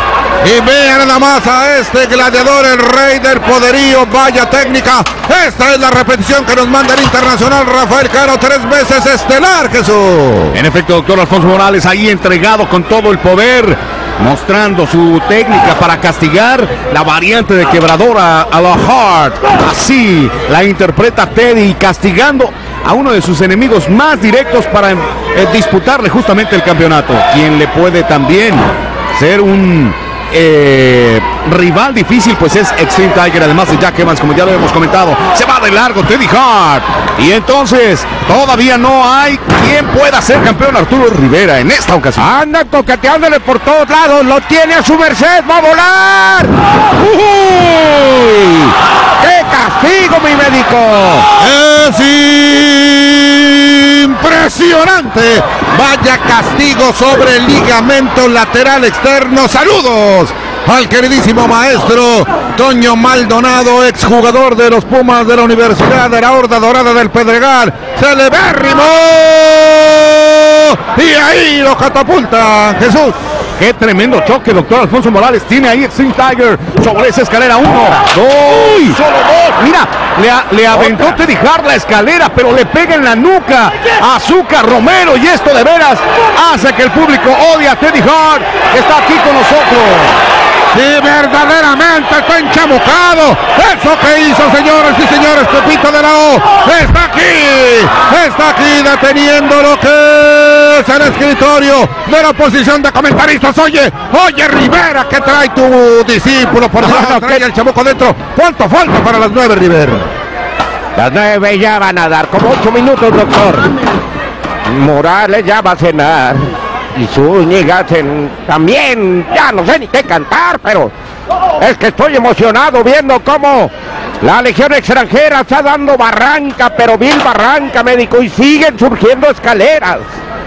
Y vean nada más a este gladiador, el rey del poderío, vaya técnica. Esta es la repetición que nos manda el internacional Rafael Caro, tres veces estelar, Jesús. En efecto, doctor Alfonso Morales ahí entregado con todo el poder, mostrando su técnica para castigar la variante de quebradora a la Hart. Así la interpreta Teddy, castigando a uno de sus enemigos más directos para eh, disputarle justamente el campeonato. Quien le puede también ser un eh, rival difícil, pues es Extreme Tiger, además de Jack Evans, como ya lo hemos comentado. Se va de largo Teddy Hart. Y entonces, todavía no hay quien pueda ser campeón Arturo Rivera en esta ocasión. Anda coqueteándole por todos lados. Lo tiene a su merced. ¡Va a volar! ¡Uy! ¡Qué castigo, mi médico! Es impresionante. Vaya castigo sobre el ligamento lateral externo. Saludos al queridísimo maestro Toño Maldonado, exjugador de los Pumas de la Universidad de la Horda Dorada del Pedregal. Celebérrimo. Y ahí lo catapulta Jesús. Qué tremendo choque, doctor Alfonso Morales. Tiene ahí Extreme Tiger sobre esa escalera. Uno, dos, solo dos. Mira, le, aventó Teddy Hart la escalera, pero le pega en la nuca a Azúcar Romero. Y esto de veras hace que el público odie a Teddy Hart, que está aquí con nosotros. Sí, verdaderamente está enchamucado. Eso que hizo, señores y señores, Pepito de la O. Está aquí. Está aquí deteniendo lo que es el escritorio de la posición de comentaristas. Oye, oye, Rivera, ¿qué trae tu discípulo por allá? no, Trae el chamuco dentro. ¿Cuánto falta para las nueve, Rivera? Las nueve ya van a dar como ocho minutos, doctor. Morales ya va a cenar. Y Zúñiga también. Ya no sé ni qué cantar, pero es que estoy emocionado viendo cómo la Legión extranjera está dando barranca, pero bien barranca, médico, y siguen surgiendo escaleras.